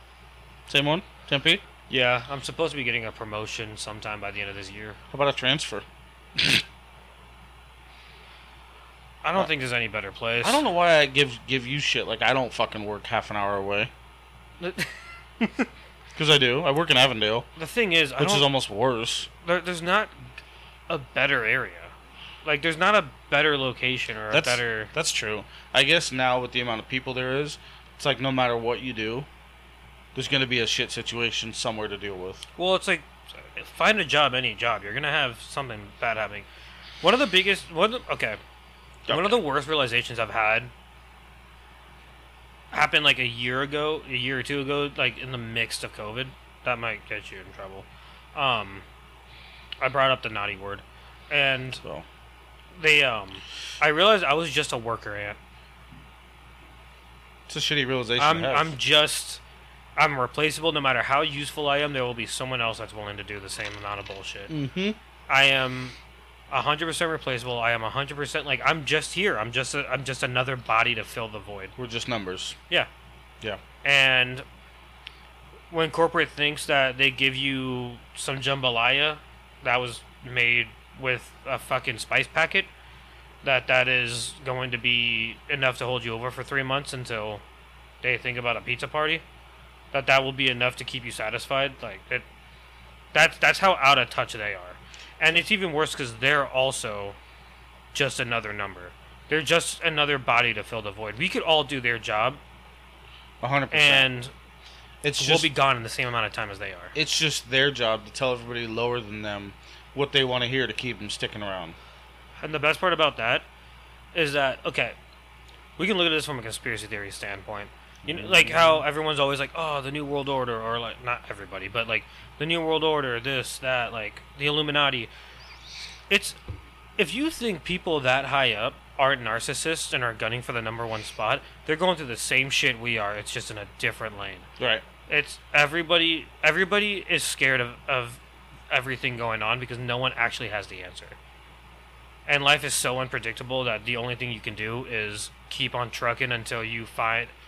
Same one? Tempe? Yeah, I'm supposed to be getting a promotion sometime by the end of this year. How about a transfer? I don't think there's any better place. I don't know why I give give you shit like I don't fucking work half an hour away. know. Because I do. I work in Avondale, The thing is, I which don't, is almost worse. there, there's not a better area. Like there's not a better location or a That's better. That's true. I guess now with the amount of people there is, it's like no matter what you do, there's gonna be a shit situation somewhere to deal with. Well, it's like find a job, any job. You're gonna have something bad happening. One of the biggest one. Okay, one of the worst realizations I've had happened like a year ago, a year or two ago, like in the midst of COVID. That might get you in trouble. Um, I brought up the naughty word, and So they um, I realized I was just a worker ant. it's a shitty realization. to I'm have. I'm just I'm replaceable. No matter how useful I am, there will be someone else that's willing to do the same amount of bullshit. Mhm. I am 100% replaceable. I am 100% like I'm just here. I'm just a, I'm just another body to fill the void. We're just numbers. Yeah. Yeah. And when corporate thinks that they give you some jambalaya that was made with a fucking spice packet, that that is going to be enough to hold you over for three months until they think about a pizza party, that that will be enough to keep you satisfied. Like it, that's that's how out of touch they are, and it's even worse because they're also just another number. They're just another body to fill the void. We could all do their job, A hundred percent. and It's just we'll be gone in the same amount of time as they are. it's just their job to tell everybody lower than them what they want to hear to keep them sticking around. And the best part about that is that okay, we can look at this from a conspiracy theory standpoint. You know, like how everyone's always like, "Oh, the New World Order," or like not everybody, but like the New World Order, this, that, like the Illuminati. It's if you think people that high up aren't narcissists and are gunning for the number one spot, they're going through the same shit we are. It's just in a different lane. Right. It's everybody. Everybody is scared of of everything going on because no one actually has the answer. And life is so unpredictable that the only thing you can do is keep on trucking until you find